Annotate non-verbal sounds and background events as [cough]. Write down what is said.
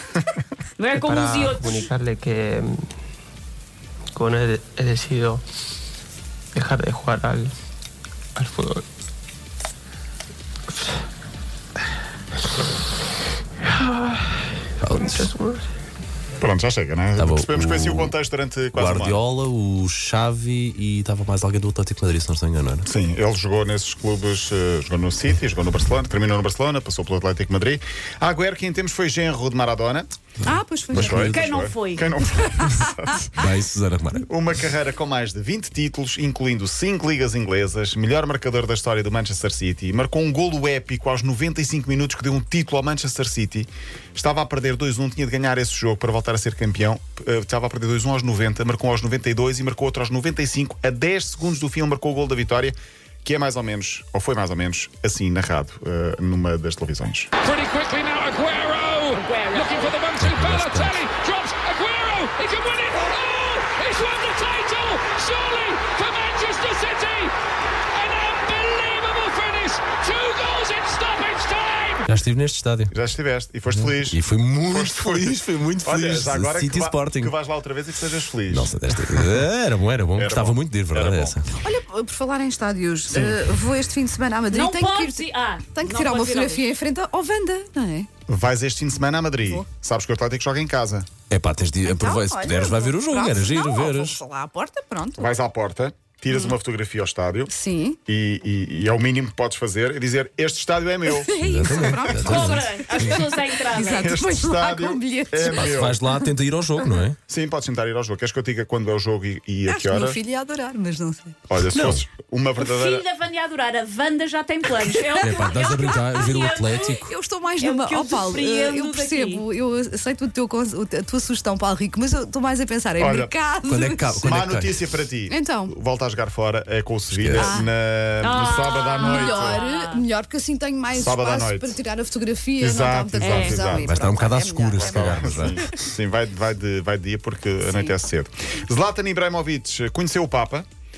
Não é como os e para outros. comunicarle que mm, con él he decidido dejar de jugar al, al fútbol. Pronto, já chega, não é? Tá bom. Percebemos que foi assim o O contexto durante quase um ano. Guardiola, o Xavi e estava mais alguém do Atlético de Madrid, se não estou enganado. não era? Sim, ele jogou nesses clubes, eh, jogou no City, jogou no Barcelona, terminou no Barcelona, passou pelo Atlético de Madrid. Agüero, que em tempos foi genro de Maradona. Ah, pois foi. Mas genuíno. foi, Quem mas não foi? Quem não foi? Bem, Susana Romana. Uma carreira com mais de 20 títulos, incluindo 5 ligas inglesas, melhor marcador da história do Manchester City, marcou um golo épico aos 95 minutos que deu um título ao Manchester City. Estava a perder 2-1, tinha de ganhar esse jogo para voltar a ser campeão. Eh, Estava a perder 2-1 aos 90, marcou aos 92 e marcou outro aos 95. A 10 segundos do fim, ele marcou o golo da vitória, que é mais ou menos, ou foi mais ou menos, assim narrado eh, numa das televisões. Pretty quickly now, Aguero. Aguero. Looking for the one-two. Balotelli drops. Aguero. He can win it. Oh, he's won the title. Surely for Manchester City. An unbelievable finish. Two goals in stoppage time. Já estive neste estádio. Já estiveste e foste feliz. Uhum. E foi muito Foste feliz. feliz, foi muito Olha, feliz. já agora City que, va- Sporting. que vais lá outra vez e que sejas feliz. Nossa, desta... era bom, era bom. Era Gostava bom. muito de ir, verdade Era é bom. essa. Olha, por falar em estádios, eh, vou este fim de semana à Madrid. Não tenho podes que, ir- ir- ah, tenho que não tirar uma podes ir ao fotografia em frente ao Vanda, não é? Vais este fim de semana a Madrid. Vou. Sabes que o Atlético joga em casa. É pá, tens de aproveitar. Se Então, olha, puderes, vai ver o jogo. pronto, Era giro, não, veras. vou Uhum. lá à porta, pronto. Vais à porta, tiras uma fotografia ao estádio Sim. e, e- e é o mínimo que podes fazer é dizer: Este estádio [laughs] é meu. É isso, pronto. Exatamente. Cobra as pessoas à entrada. Exato, Este depois lá com um estádio bilhetes. é Pá, se meu. vais lá, tenta ir ao jogo, não é? Sim, podes tentar ir ao jogo. Queres que eu diga quando é o jogo e, e a Acho que que o meu hora? filho é- ia adorar, mas não sei. Olha, se Não. fosse uma O filho verdadeira. da Vanda ia adorar. A Wanda já tem planos. É o É pá, estás a brincar, ver o Atlético. Eu estou mais É o numa. que eu ó, Paulo, eh, depreendo eu percebo, eu aceito o teu, cons- o- a tua sugestão, Paulo Rico, mas eu estou mais a pensar em Olha, mercado. Quando é que acaba? Quando é Má que cai? notícia para ti. Então. Ah, Volta a jogar fora é com o Sevilha Esquece. na- no sábado à noite. Melhor, melhor, porque assim tenho mais é Sábado à espaço noite. para tirar a fotografia. Exato, não está muita exato, confusão exato. e Vai estar pronto, um bocado à é melhor, escura, se é calhar. mas vai. Sim, sim, vai, vai, de, vai de dia porque anoitece cedo. Zlatan Ibrahimovic conheceu o Papa.